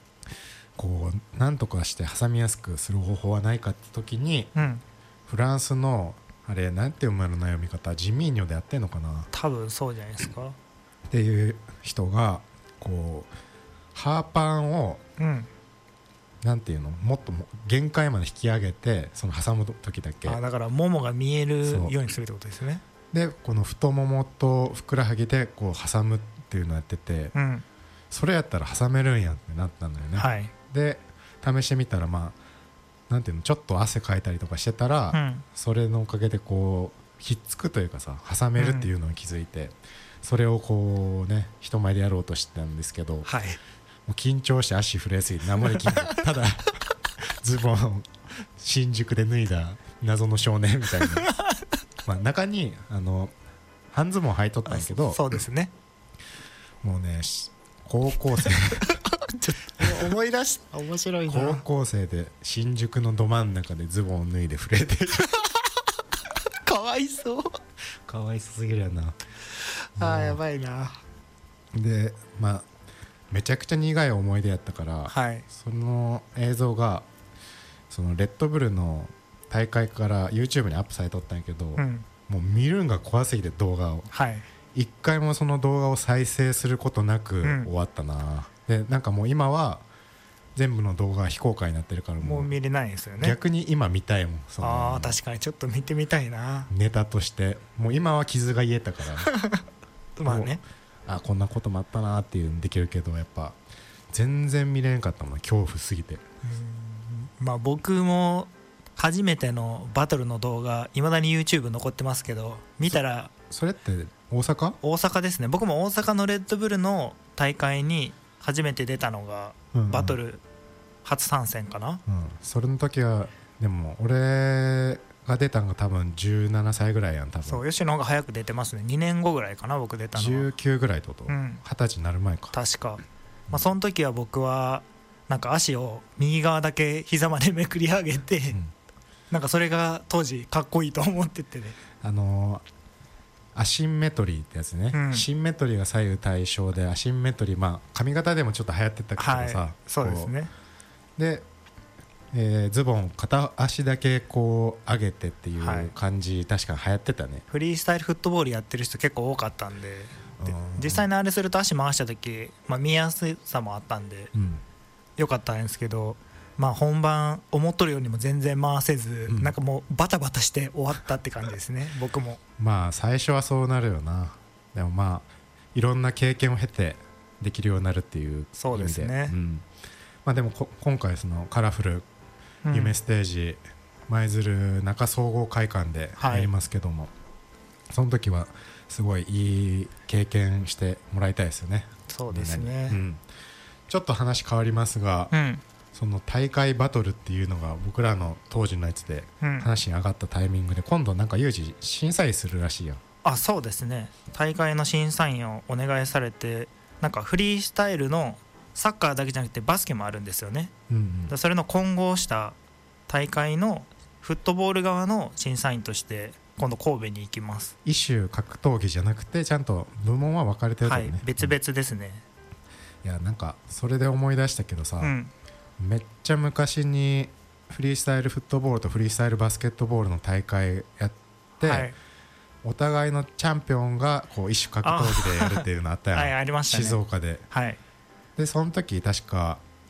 こうなんとかして挟みやすくする方法はないかって時にうんフランスのあれなんて読むの読み方ジミーニョでやってんのかな多分そうじゃないですかっていう人がこうハーパンをうんなんていうのもっとも限界まで引き上げてその挟む時だけあだからももが見えるそうようにするってことですねでこの太ももとふくらはぎでこう挟むっていうのやっててうんそれやったら挟めるんやってなったんだよね、はいで試してみたらまあなんていうのちょっと汗かいたりとかしてたら、うんそれのおかげでこうひっつくというかさ挟めるっていうのに気づいて、それをこうね人前でやろうとしてたんですけどもはいう緊張して足震えすぎて何もできないた だズボンを新宿で脱いだ謎の少年み たいなまあ中にあの半ズボン履いとったんやけどそうですねもうねし高校 生思い出し面白い高校生で新宿のど真ん中でズボンを脱いで触れてるかわいそうかわいそすぎるやなあーやばいなでまあめちゃくちゃ苦い思い出やったから、はいその映像がそのレッドブルの大会から YouTube にアップされとったんやけど、うんもう見るんが怖すぎて動画をはい一回もその動画を再生することなくうん終わったな、でなんかもう今は全部の動画が非公開になってるからももうう見れないですよね逆に今見たいもんそのああ確かにちょっと見てみたいなネタとしてもう今は傷が癒えたから まあねあこんなこともあったなっていうのできるけどやっぱ全然見れんかったもん恐怖すぎてまあ僕も初めてのバトルの動画いまだに YouTube 残ってますけど見たらそれって大阪大阪ですね僕も大阪のレッドブルの大会に初めて出たのがうんうんバトル初参戦かな、うんそれの時はでも俺が出たんが多分17歳ぐらいやん多そう分吉野が早く出てますね2年後ぐらいかな僕出たのは19ぐらいってことう二十、ん歳になる前か確か、まあ、その時は僕はなんか足を右側だけ膝までめくり上げて、んなんかそれが当時かっこいいと思っててねあのーアシンメトリーってやつね、うんシンメトリーが左右対称でアシンメトリーまあ髪型でもちょっと流行ってたけどさ、はいそうですねで、えーズボン片足だけこう上げてっていはいう感じ、確かに流行ってたねフリースタイルフットボールやってる人結構多かったんででうん実際にあれすると足回した時、まあ、見やすさもあったんでうん良かったんですけど、まあ、本番思っとるよりも全然回せず、うんなんかもうバタバタして終わったって感じですね僕もまあ最初はそうなるよなでもまあいろんな経験を経てできるようになるっていう意味でそうですねんまあ、でもこ今回そのカラフルうん夢ステージ舞鶴中総合会館ではいやりますけども、その時はすごいいい経験してもらいたいですよねそうですみんなにうねんちょっと話変わりますが、うんその大会バトルっていうのが僕らの当時のやつでうん、話に上がったタイミングで今度なんかユージ審査員するらしいよあそうですね大会の審査員をお願いされてなんかフリースタイルのサッカーだけじゃなくてバスケもあるんですよねうんうんでそれの混合した大会のフットボール側の審査員として今度神戸に行きます、一種格闘技じゃなくてちゃんと部門は分かれてるとはね、い別々ですねいやなんかそれで思い出したけどさ、うんめっちゃ昔にフリースタイルフットボールとフリースタイルバスケットボールの大会やって、はい、お互いのチャンピオンがこう一種格闘技でやるっていうのあったやん、はい、ありましたね静岡ではいでその時確か